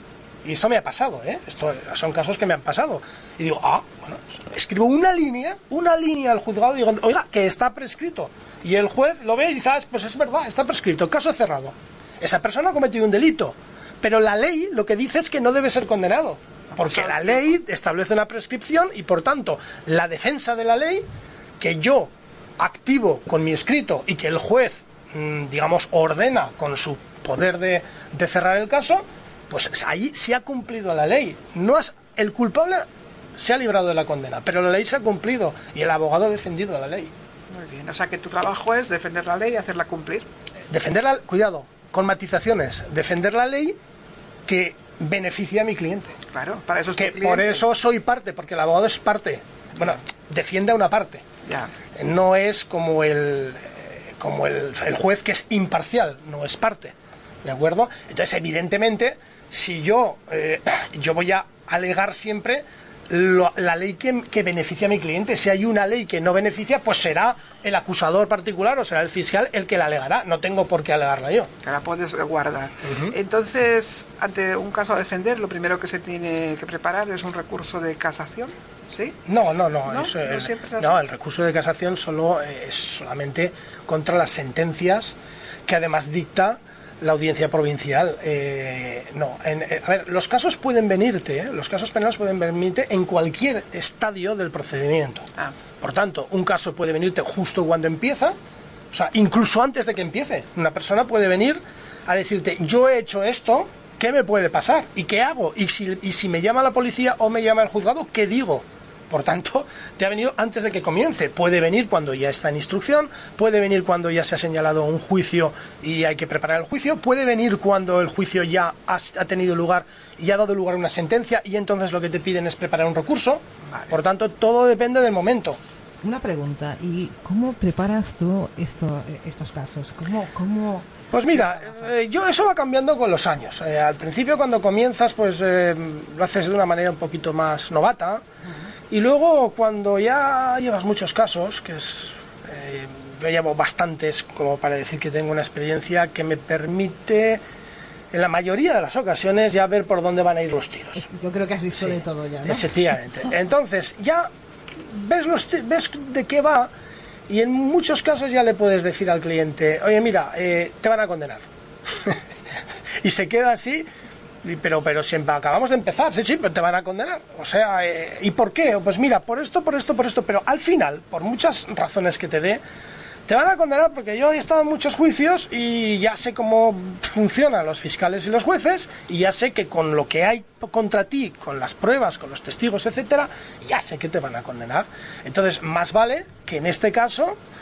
Y esto me ha pasado, ¿eh? Esto son casos que me han pasado. Y digo, ah, bueno, escribo una línea, una línea al juzgado y digo, oiga, que está prescrito. Y el juez lo ve y dice, ah, pues es verdad, está prescrito, caso cerrado. Esa persona ha cometido un delito. Pero la ley lo que dice es que no debe ser condenado. Porque la ley establece una prescripción y por tanto la defensa de la ley, que yo activo con mi escrito y que el juez, mm, digamos, ordena con su poder de, de cerrar el caso, pues ahí se ha cumplido la ley. No has, el culpable se ha librado de la condena, pero la ley se ha cumplido y el abogado ha defendido la ley. Muy bien, o sea que tu trabajo es defender la ley y hacerla cumplir. Defenderla, cuidado, con matizaciones, defender la ley que beneficia a mi cliente. Claro, para eso es que por eso soy parte, porque el abogado es parte. Bueno, defiende a una parte. Ya. No es como el como el, el juez que es imparcial, no es parte. ¿De acuerdo? Entonces, evidentemente, si yo, eh, yo voy a alegar siempre lo, la ley que, que, beneficia a mi cliente. Si hay una ley que no beneficia, pues será el acusador particular o será el fiscal el que la alegará. No tengo por qué alegarla yo. Te la puedes guardar. Uh -huh. Entonces, ante un caso a defender, lo primero que se tiene que preparar es un recurso de casación. ¿Sí? No, no, no. ¿No? Eso, ¿No siempre es no, el recurso de casación solo eh, es solamente contra las sentencias que además dicta la audiencia provincial. Eh, no, en, eh, a ver, los casos pueden venirte, ¿eh? los casos penales pueden venirte en cualquier estadio del procedimiento. Ah. Por tanto, un caso puede venirte justo cuando empieza, o sea, incluso antes de que empiece. Una persona puede venir a decirte, yo he hecho esto, ¿qué me puede pasar? ¿Y qué hago? Y si, y si me llama la policía o me llama el juzgado, ¿qué digo? Por tanto, te ha venido antes de que comience. Puede venir cuando ya está en instrucción, puede venir cuando ya se ha señalado un juicio y hay que preparar el juicio, puede venir cuando el juicio ya ha, ha tenido lugar y ha dado lugar a una sentencia y entonces lo que te piden es preparar un recurso. Vale. Por tanto, todo depende del momento. Una pregunta, ¿y cómo preparas tú esto, estos casos? ¿Cómo, cómo pues mira, eh, yo eso va cambiando con los años. Eh, al principio cuando comienzas, pues eh, lo haces de una manera un poquito más novata. Uh -huh. Y luego cuando ya llevas muchos casos, que es... Eh, yo llevo bastantes como para decir que tengo una experiencia que me permite en la mayoría de las ocasiones ya ver por dónde van a ir los tiros. Yo creo que has visto sí, de todo ya, ¿no? Efectivamente. Entonces, ya ves, los ves de qué va y en muchos casos ya le puedes decir al cliente, oye, mira, eh, te van a condenar. y se queda así, pero, pero siempre acabamos de empezar, sí, sí, pero te van a condenar. O sea, eh, ¿y por qué? Pues mira, por esto, por esto, por esto, pero al final, por muchas razones que te dé, te van a condenar porque yo he estado en muchos juicios y ya sé cómo funcionan los fiscales y los jueces y ya sé que con lo que hay contra ti, con las pruebas, con los testigos, etcétera, ya sé que te van a condenar. Entonces, más vale que en este caso